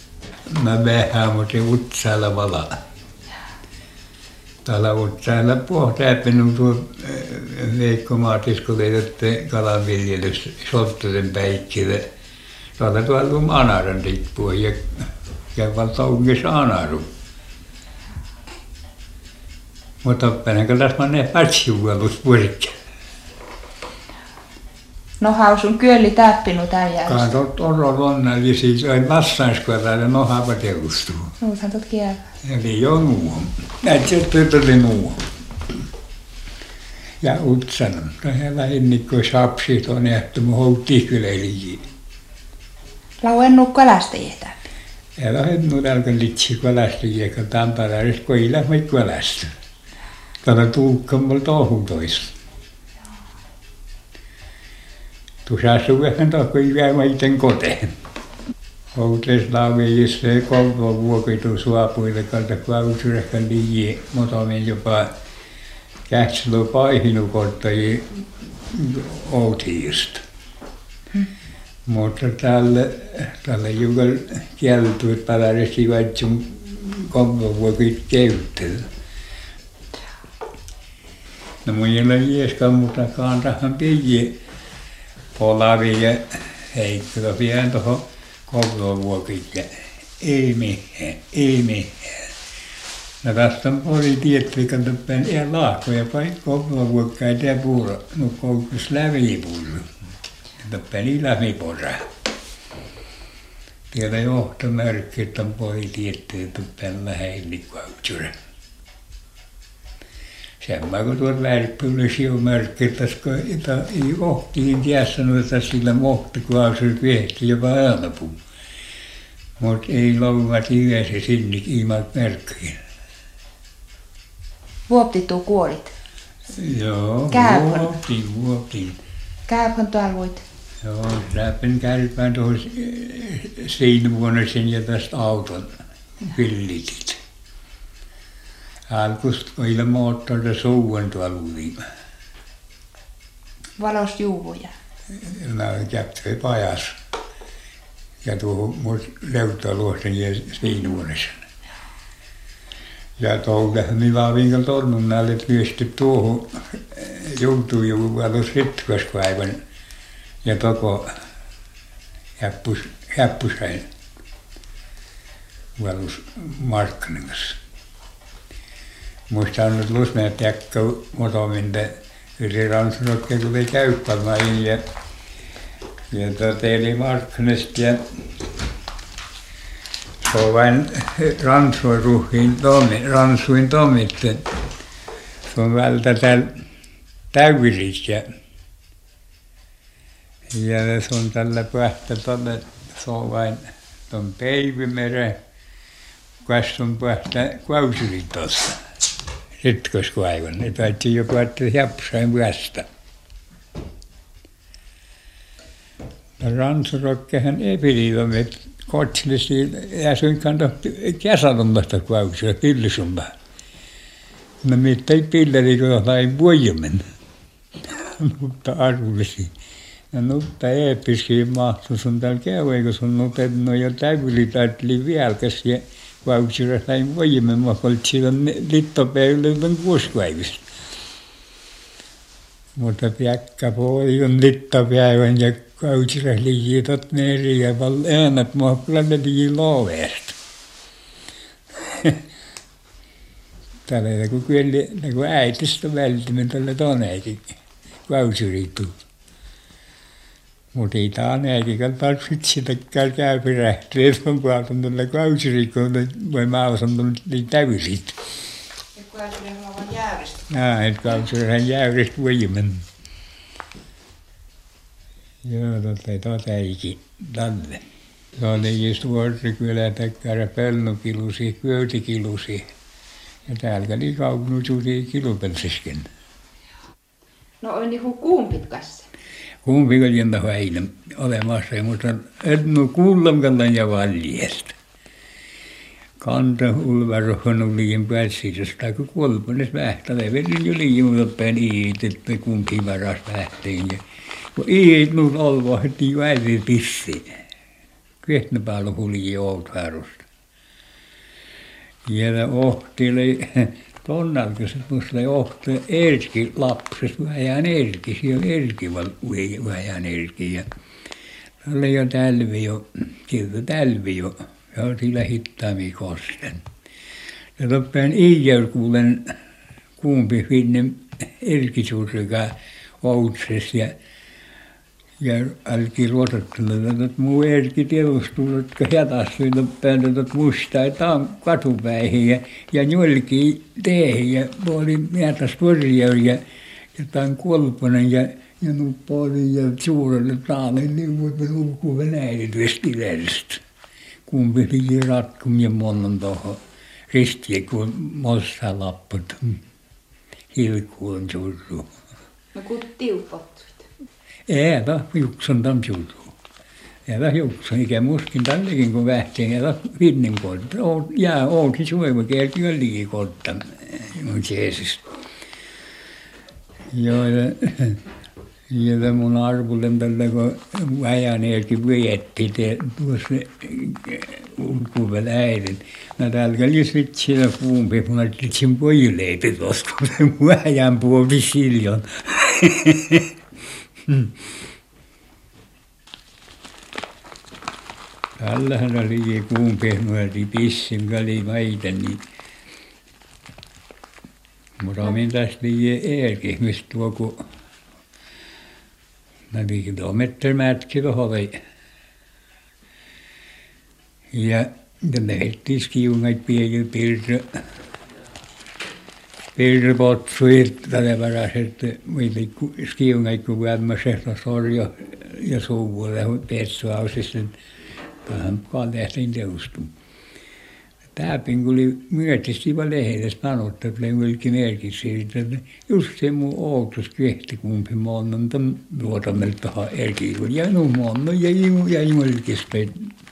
Mä vähän, mutta utsaalla vala. Täällä utsaalla pohtäpäin tuo Veikko Maatis, kun kalanviljelys Solttusen päikkille. Täällä tuolla on anaran tippua ja käydään taungissa anaru. Mutta päinen kallas mä ne pätsiuvelus purkki. No hausun kyöli täppinu tämän. Katot oro lonna, eli siis aina vastaanskoilla ja nohapa teustuu. Nuuthan tot kielä. Eli jo nuuhon. Näitä tytöli nuuhon. Ja utsan. Tähän lähinnikko sapsi on nähty mun houtti kyllä eli. Lau ennu kalastajia täppi. Ja lähen tälkä litsi kalastajia, kun Tampereessa koilla mä kalasta. Tällä tuukkaan mulla tohun toista. Tuossa suvehan tohko jää mä iten koteen. Outeslaavijissa se kolmo vuokitu suapuille kalta klausurehkan liian, mutta jopa kähtselu paihinu kottaji outiista. Mutta tälle, tälle jukal kieltu, että pävärästi vaitsun kolmo vuokit käyttää. No mun ei ole ieskaan, mutta kantahan piji polavi ja heikkilä pian tuohon ja ei mitään, ei mitään. No tästä oli tietty, että tuppen ihan lahkoja paikkoa vuokkaa ja puuro, no koukkus lävipuuru. Tuppen ei lävipora. Tiedä johtomerkki, että on poi tietty, tuppen läheillikautsure. Semmoinen kun tuot värppyllys jo merkki, että ei ohtiin tiessä noita sillä mohtoklausul viehti jopa ääläpuu. Mutta ei louvat yhdessä sinne ilman merkkiä. Vuoptituu kuolit. Joo, Kääpän. vuoptin, vuoptin. Kääpän tuolla voit. Joo, läpin kärpään tuohon siinä vuonna sen ja tästä auton pillitit. Alkusta moottorita suuen oli. Valos juuvuja. No, käptyi pajas. Ja tuohon mun leuhtoluosten ja siinä vuodessa. Ja tuolta minä viikon tonnun näille pystyy tuohon joutuu jo valus ritkoskaivan ja toko häppus, häppusain valus markkinassa. Muista on nyt lusmeet jäkkä motominte yli ransurokke kun ei käyttämään ja ja tota eli markkinasta ja se vain ransuoruhiin tommi, ransuin tommitte. Se on vältä täällä täyrissä ja ja se on tällä pähtä tuonne, se on vain tuon Peivimeren kanssa on pähtä Klausurin tuossa. Ritkoskaivan, ne taitsi jopa, että Jäpsäin päästä. Ransurokkehan ei pidä kotsillisi ja suin kanto kesälommasta kuauksella pillisumma. No mitään pilleri kun sai vuojemen. mutta arvullisi. Ja nutta eeppiski mahtu sun täällä käy, kun sun nutet no täyli taitli vieläkäs ja sai vuojemen, mä olit silloin littopäivillä on kuusipäivistä. Mutta piakka puoli on littopäivän ja kautsira liitot neri ja val äänät mahkulla ne lii loovesta. Tällä kun kyllä ne kun äitistä välttämättä toneekin kausiritu. Mutta ei tämä äitikällä tarvitse sitäkään käypirähtyä, että on puhutaan tällä kausirikkoon, voi mä osan tulla täysit. Ja kausirilla on jäyristä. Näin, että kausirihan jäyristä voimen. Joo, totta ei tuota eikin tälle. Se oli just vuorikylä takkara pelnukilusi, köytikilusi. Ja täällä oli kaunututi kilupelsisken. No on niinku kuumpit kanssa. Kumpi oli jäntä aina olemassa, mutta en ole kuullamkallan ja valjesta. Kanta ulvarohon uliin pääsisestä, kun kuolpanes vähtäle. Vedin jo liimutoppeen iit, että kumpi varas vähtiin. Ja kun iit nuut olvahti väivi pissi. Kvehtne päällä hulji outväärusta. Ja ohtili tonnalta se musta ohti erki lapsesta vähän erki, siellä erki vähän erki. Ja se oli jo siltä talvi jo. Ja sillä hittaammin kosten. Ja toppeen iijärkuulen kuumpi finne erkisuusika outsessa ja ja älki ruotottele, että muu erki tiedustuu, että toppeen, että musta, että on katupäihin ja, ja njolki teehin ja oli mietas purjeur ja, tämän kolponen ja ja nuppoli ja suurelle taalle, niin voi ulkuu venäjät vestiläistä kumpi piti ratkum ja monen tuohon ristiä, kun mossa lapput hilkuun surru. No kun tiupot. Eeva juoksun tampjuudu. Eeva juoksun ikään muskin tällekin kun vähtiin Eeva vinnin kolta. Ja outi suojava kielki jollikin kolta. Mun Jeesus. Joo, ja mun arvulen tällä kun väjän elki vietti tuossa ulkuvel äidin. Mä täällä lisvit siinä kuumpi, kun mä titsin pojuleipi tuossa, kun mä väjän puolti siljon. Tällähän oli kuun pehmoilti pissin väli maita, niin mutta mitäs liian eerki, mistä tuo kun mä viisi kilometriä mätki tuohon Ja ja lähdettiin skiungat pieni pirtu pirtupotsuit tällä paras, että meillä skiungat kun vämmäisestä sorjo ja suvulle petsuausissa tähän kaltaisiin teustum. Täpin kun oli myötisti vaan lehdessä sanottu, että oli mulki merkiksi siitä, että just se mun outos kehti kumpi monnan tämän luotamelta tähän erkiin, kun jäi no monnan jäi, jäi mulkista